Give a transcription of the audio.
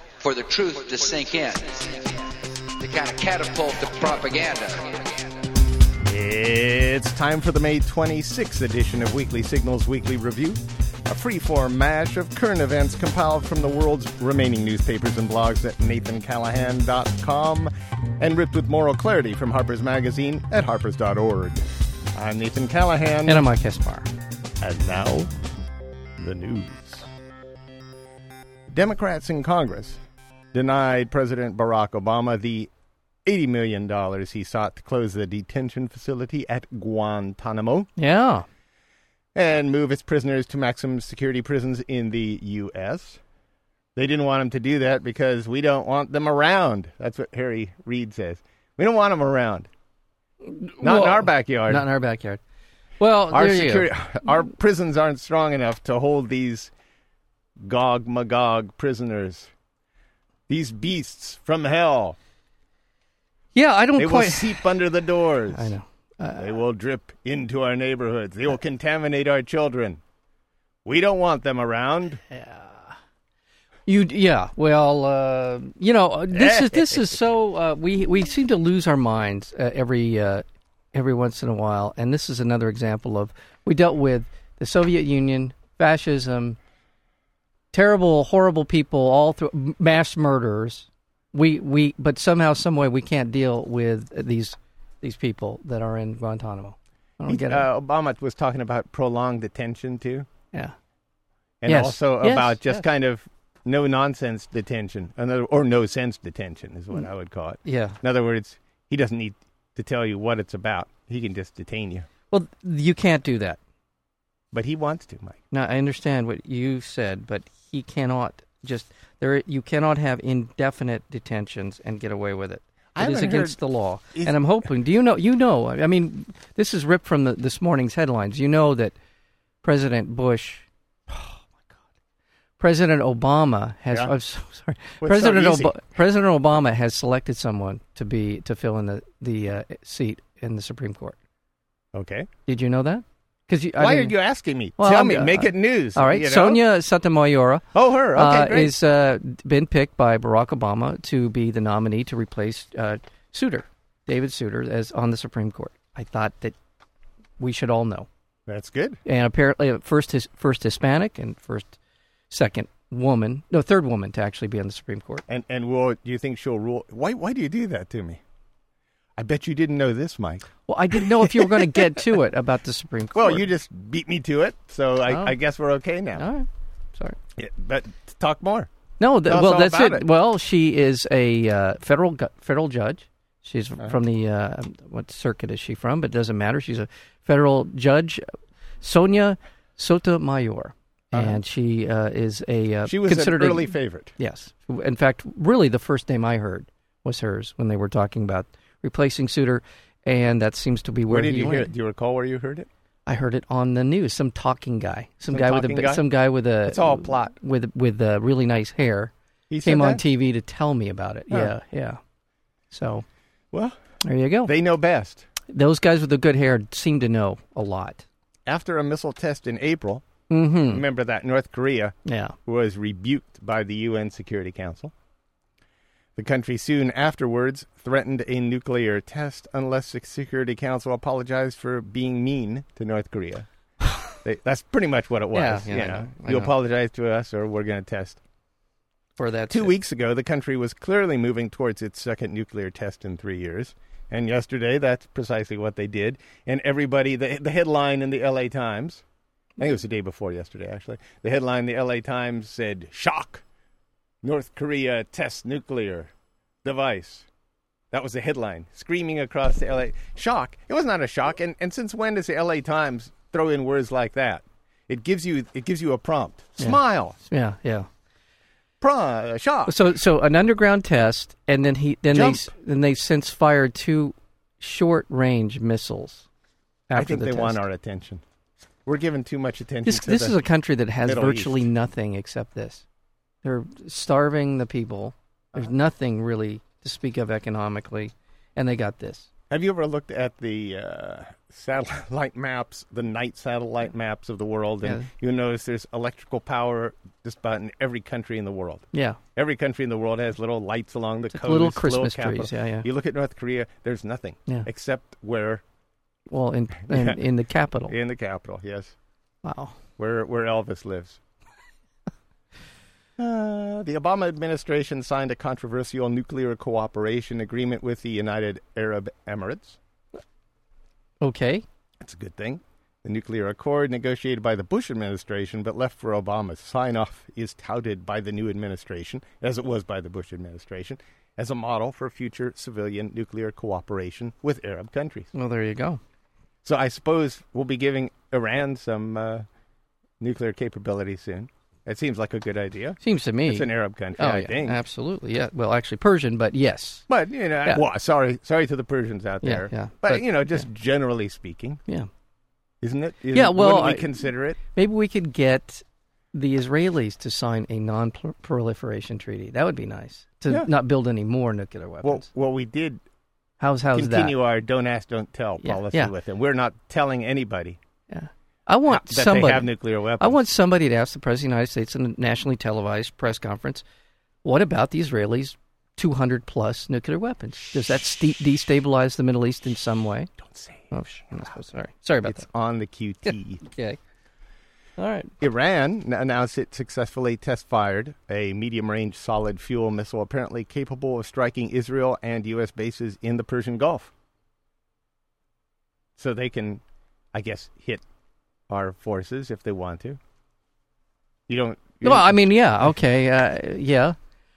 for the truth to sink in, to kind of catapult the propaganda. It's time for the May 26th edition of Weekly Signals Weekly Review, a free-form mash of current events compiled from the world's remaining newspapers and blogs at nathancallahan.com and ripped with moral clarity from Harper's Magazine at harpers.org. I'm Nathan Callahan, And I'm Mike Espar. and now, the news. Democrats in Congress denied President Barack Obama the $80 million he sought to close the detention facility at Guantanamo Yeah. and move its prisoners to maximum security prisons in the U.S. They didn't want him to do that because we don't want them around. That's what Harry Reid says. We don't want them around. Not in Well, our backyard. Not in our backyard. Well, our there you go. security, our prisons aren't strong enough to hold these gog magog prisoners. These beasts from hell. Yeah, I don't They will quite. seep under the doors. I know. Uh, They will drip into our neighborhoods. They will contaminate our children. We don't want them around. You yeah. Well, uh, you know this is this is so uh, we we seem to lose our minds uh, every uh, every once in a while, and this is another example of we dealt with the Soviet Union, fascism, terrible, horrible people, all through m- mass murderers. We we but somehow, some way, we can't deal with these these people that are in Guantanamo. I don't get it. Uh, Obama was talking about prolonged detention too, yeah. and Yes. also Yes, about just yes. kind of no nonsense detention, another or no sense detention is Mm. what I would call it. Yeah. In other words, he doesn't need to tell you what it's about. He can just detain you, Well, you can't do that. but he wants to, Mike. Now I understand what you said, but he cannot just there. You cannot have indefinite detentions and get away with it. I It is haven't against heard- the law, is- and I'm hoping. Do you know? You know. I mean, this is ripped from the, this morning's headlines. You know that President Bush, oh President Obama has. Yeah. I'm so sorry. What's so President easy? President Obama has selected someone to be to fill in the the uh, seat in the Supreme Court. Okay. Did you know that? Because Why are you asking me? Well, tell I'm- me. make uh, it news. All right, you know? Sonia Sotomayor Oh, her. Okay, uh, great. is uh, been picked by Barack Obama to be the nominee to replace uh, Souter, David Souter, as on the Supreme Court. I thought that we should all know. That's good. And apparently, uh, first his, first Hispanic and first second woman, no third woman to actually be on the Supreme Court. And and will do you think she'll rule? Why why do you do that to me? I bet you didn't know this, Mike. Well, I didn't know if you were going to get to it about the Supreme Court. Well, you just beat me to it, so I, Oh. I guess we're okay now. all right? Sorry. Yeah, but talk more. No, th- Tell us well, all that's about it. it. Well, she is a uh, federal gu- federal judge. She's Uh-huh. from the uh, what circuit is she from? But it doesn't matter. She's a federal judge, Sonia Sotomayor, and she uh, is a uh, Uh-huh. She was considered a- an early favorite. yes. In fact, really, the first name I heard was hers when they were talking about replacing Souter, and that seems to be where, Where did he you hear went. it? Do you recall where you heard it? I heard it on the news. Some talking guy, some, Some guy with a talking bi- guy? some guy with a It's all plot. with with uh, really nice hair He came said on that? TV to tell me about it. Huh. Yeah, yeah. So Well, there you go. they know best. Those guys with the good hair seem to know a lot. After a missile test in April, Mm-hmm. remember that North Korea Yeah. was rebuked by the UN Security Council. The country soon afterwards threatened a nuclear test unless the Security Council apologized for being mean to North Korea. They, that's pretty much what it was. Yeah, yeah, you I know. know, I you know. apologize to us, or we're going to test. For that Two weeks ago, the country was clearly moving towards its second nuclear test in three years. And yesterday, that's precisely what they did. And everybody, the, the headline in the LA Times, I think it was the day before yesterday, actually, the headline in the LA Times said, Shock! North Korea tests nuclear device. That was the headline, screaming across the LA. Shock! It was not a shock. And, and since when does the LA Times throw in words like that? It gives you, it gives you a prompt. Yeah. Smile! Yeah, yeah. Pro- uh, shock! So so an underground test, and then he then Jump. they then they since fired two short range missiles. After I think the they test. want our attention. We're giving too much attention. This to this the, is a country that has Middle virtually East. nothing except this. They're Uh-huh. starving the people. There's nothing really to speak of economically, and they got this. Have you ever looked at the uh, satellite maps, the night satellite maps of the world, and Yeah. you notice there's electrical power just about in every country in the world. Yeah. Every country in the world has little lights along the It's like coast, little little Christmas trees, capital. yeah, yeah. You look at North Korea, there's nothing Yeah. except where Well, in in, Yeah. in the capital. in the capital, yes, Wow. where where Elvis lives. Uh, the Obama administration signed a controversial nuclear cooperation agreement with the United Arab Emirates. Okay. That's a good thing. The nuclear accord negotiated by the Bush administration but left for Obama's sign off is touted by the new administration, as it was by the Bush administration, as a model for future civilian nuclear cooperation with Arab countries. Well, there you go. So I suppose we'll be giving Iran some uh, nuclear capability soon. It seems like a good idea. Seems to me. It's an Arab country, oh, I yeah, think. absolutely. Yeah. Well, actually, Persian, but yes. But you know, Yeah. well, sorry, sorry to the Persians out Yeah, there. yeah. But, But- you know, just generally speaking, Yeah. isn't it? Isn't- Yeah, well, wouldn't we I- consider it. Maybe we could get the Israelis to sign a non-proliferation treaty. That would be nice to Yeah. not build any more nuclear Well, weapons. well, we did how's how's continue that? our don't ask, don't tell Yeah, policy yeah. with them. We're not telling anybody Yeah. I want that somebody. they have nuclear weapons. I want somebody to ask the President of the United States in a nationally televised press conference, what about the Israelis' 200 plus nuclear weapons? Does that ste- destabilize the Middle East in some way? Don't say it. Oh, sh- I'm not supposed- sorry. Sorry about it's on the QT. that. Okay. All right. Iran n- announced it successfully test fired a medium range solid fuel missile apparently capable of striking Israel and U.S. bases in the Persian Gulf. So they can, I guess, hit our forces if they want to. You don't. you Well, don't- I mean, yeah. Okay. Uh, yeah.